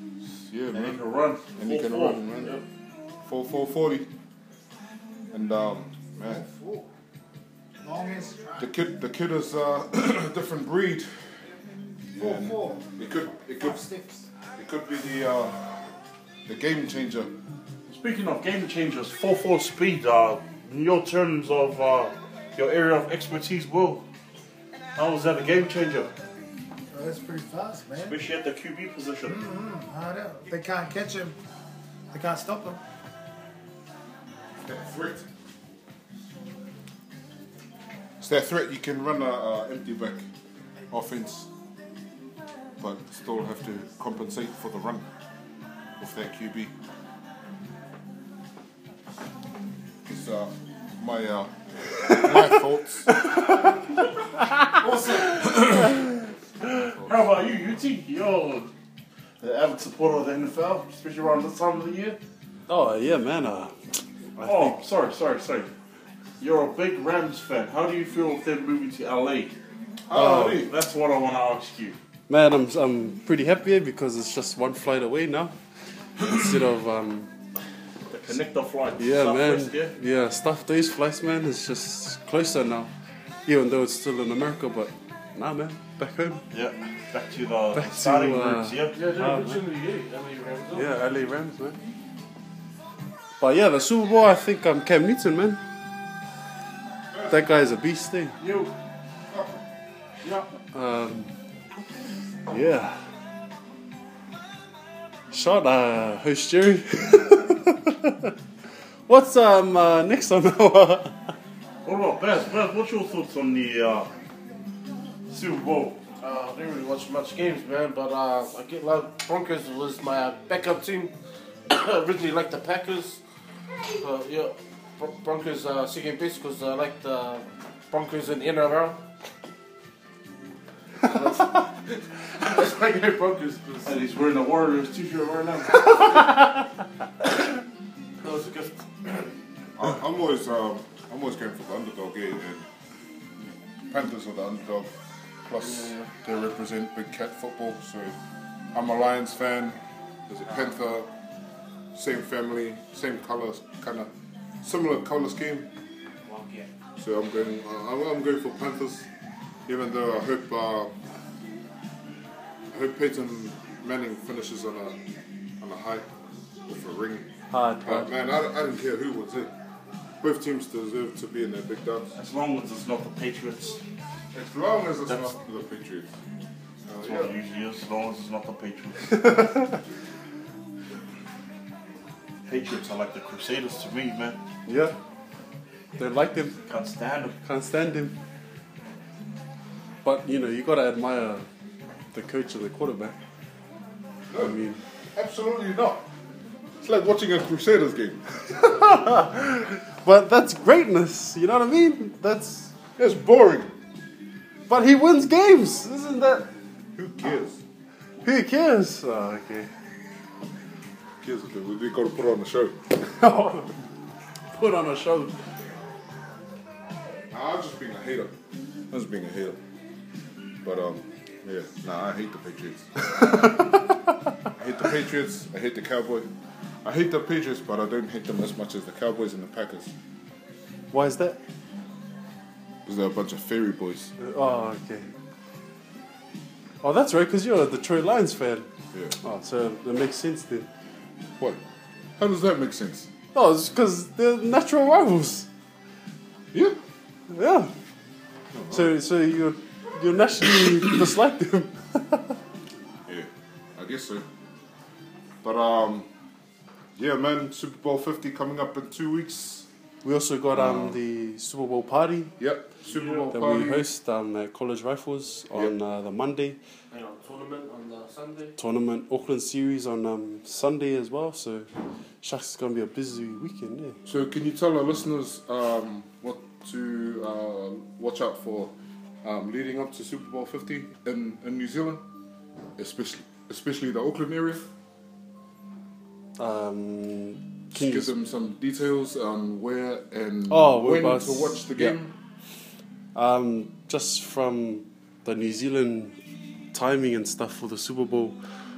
Yeah, And he man. can run. And he can Four, run, four. man. Four four forty. And um, man, Longest track. the kid, the kid is uh, a different breed. Four, four. It could, it could, Five sticks. it could be the uh, the game changer. Speaking of game changers, 4 4 speed, uh, in your terms of uh, your area of expertise, Will, how was that a game changer? Oh, that's pretty fast, man. Especially at the QB position. I know. They can't catch him. They can't stop him. That threat. It's that threat you can run a uh, empty back offense, but still have to compensate for the run of that QB. It's uh, my uh, my thoughts. How about you, UT? You're the avid supporter of the NFL, especially around this time of the year. Oh yeah, man. Uh, I oh, think sorry, sorry, sorry. You're a big Rams fan. How do you feel with them moving to LA? Oh, That's what I want to ask you. man, I'm I'm pretty happy because it's just one flight away now, instead of um The connector flight. yeah Southwest, man yeah stuff these flights man is just closer now, even though it's still in America but nah man back home Yeah. Yeah. Back to the Back to, starting uh, groups, yeah? Yeah, they're Ah, originally eight. I mean, you have them. yeah LA Rams man. But yeah, the Super Bowl I think um Cam Newton man. That guy's a beast eh? thing. You. Yeah. Um, yeah. Shot, uh, host Jerry. What's um uh, next on our? What about Baz? Baz, what's your thoughts on the uh, Super Bowl? Uh, I didn't really watch much games, man, but uh, I get like Broncos was my backup team. Originally like the Packers, but yeah, Bro- Broncos uh, second best because I like the Broncos in NRL. That's why I get Broncos 'cause And he's wearing a Warriors t-shirt right now. that was a gift. I- I'm always um, I'm always going for the underdog here, and Panthers are the underdog. Plus, they represent Big Cat football, so I'm a Lions fan. There's a Panther, same family, same colours, kind of similar colour scheme. So I'm going uh, I'm, I'm going for Panthers, even though I hope uh, I hope Peyton Manning finishes on a on a high with a ring. Hard, Uh, man, I, I didn't care who was it. Both teams deserve to be in that big dance. As long as it's not the Patriots. As long as it's That's- not the Patriots. Uh, That's what it yeah. usually is, as long as it's not the Patriots. Patriots are like the Crusaders to me, man. Yeah. Don't like them. Can't stand them. Can't stand them. But you know you gotta admire the coach and the quarterback. I mean, Absolutely not. It's like watching a Crusaders game. but that's greatness. You know what I mean? That's. It's boring. But he wins games, isn't that? Who cares? Who cares? Oh, okay. Who cares if they, we got to put on the show. Put on a show. Nah, I'm just being a hater. I'm just being a hater. But, um, yeah, nah, I hate the Patriots. I hate the Patriots. I hate the Cowboys. I hate the Patriots, but I don't hate them as much as the Cowboys and the Packers. Why is that? Because they're a bunch of fairy boys. Oh, okay. Oh, that's right, because you're a Detroit Lions fan. Yeah. Oh, so that makes sense then. What? How does that make sense? Oh, it's because they're natural rivals. Yeah. Yeah. So, so you you naturally dislike them. Yeah, I guess so. But um, yeah, man, Super Bowl Fifty coming up in two weeks. We also got um the Super Bowl party Yep, Super Bowl that party. we host um, at College Rifles on uh, the Monday You know, tournament on the Sunday. tournament, Auckland series on um, Sunday as well. So, shucks, it's gonna be a busy weekend. Yeah. So can you tell our listeners um what to uh, watch out for um, leading up to Super Bowl Fifty in, in New Zealand, especially especially the Auckland area. Um, can Just you give them some details on where and Oh, we're when about- to watch the yeah. game. Um, just from the New Zealand timing and stuff for the Super Bowl,